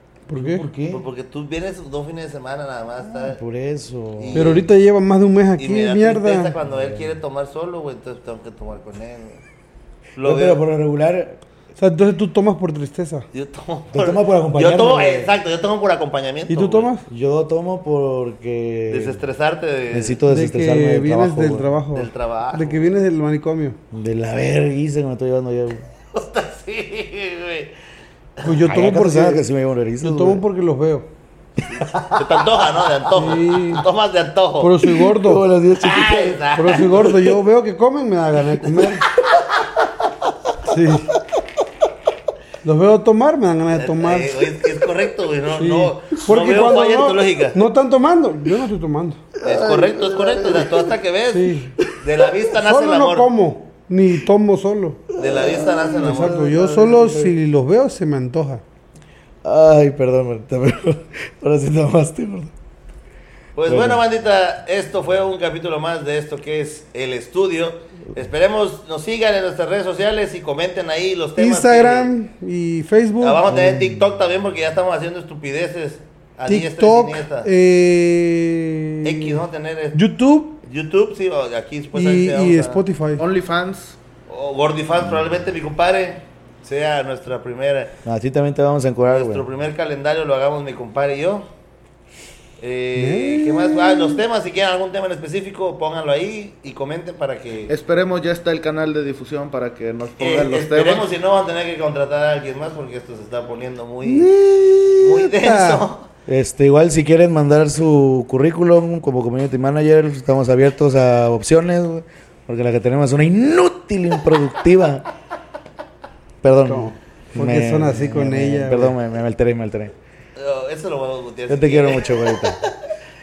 ¿Por qué? ¿Por qué? Pues porque tú vienes dos fines de semana nada más, ¿sabes? Por eso. Y- Pero ahorita lleva más de un mes Y aquí, me da tristeza mierda. cuando él quiere tomar solo, güey, entonces tengo que tomar con él, güey. Lo No, pero veo- por lo regular. O sea, entonces tú tomas por tristeza. Yo tomo Tú tomas por acompañamiento, Yo tomo, güey. exacto, yo tomo por acompañamiento. ¿Y tú güey. tomas? Yo tomo porque. Desestresarte de, Necesito de que desestresarme del vienes trabajo. del güey. trabajo. del trabajo. De que vienes del manicomio. De la vergüenza que me estoy llevando ya, güey. Puta, sí, güey. Pues yo Ay, tomo acá tú sabes porque, que sí me llevo vergüenza, yo tomo güey. porque los veo. Se te antoja, ¿no? De antojo. Sí. Tomas de antojo. Pero soy Como gordo. los días chiquitos. Ay, está. Pero soy gordo. Yo veo que comen, me da ganas de comer. Sí. Los veo tomar, me dan ganas de tomar. Eh, güey, es, es correcto, güey. No, Sí. no, no Porque veo cuando falla en no, tu lógica. no están tomando, yo no estoy tomando. Es correcto, es correcto. O sea, tú hasta que ves, Sí. de la vista nace el Solo no amor. como, ni tomo solo. De la vista nace el amor. Exacto, yo solo si los veo se me antoja. Ay, perdón, Marta, pero ahora sí te amaste, gordo. Pues bueno, bandita, esto fue un capítulo más de esto que es el estudio. Esperemos nos sigan en nuestras redes sociales y comenten ahí los temas. Instagram y que- Facebook, Ah, vamos a tener TikTok también porque ya estamos haciendo estupideces a diestra y TikTok, siniestra. eh, X, vamos a tener eh, YouTube YouTube, sí, o- aquí después ahí y, te vamos y a- Spotify. OnlyFans. O Gordifans, probablemente mi compadre sea nuestra primera. A ti también te vamos a encurar, güey. Nuestro primer calendario lo hagamos mi compadre y yo. Eh, ¿Qué más? Ah, los temas, si quieren algún tema en específico, pónganlo ahí y comenten para que... Esperemos ya está el canal de difusión para que nos Eh, pongan los esperemos temas. si no van a tener que contratar a alguien más porque esto se está poniendo muy, muy denso. Este, igual si quieren mandar su currículum como community manager, estamos abiertos a opciones, güey. Porque la que tenemos es una inútil, improductiva. Perdón. ¿Cómo? ¿Por qué son así con me- ella, Perdón, me, me alteré, me alteré. Eh, Eso lo vamos a mutear. Yo si te quieres. quiero mucho, güey. ahorita.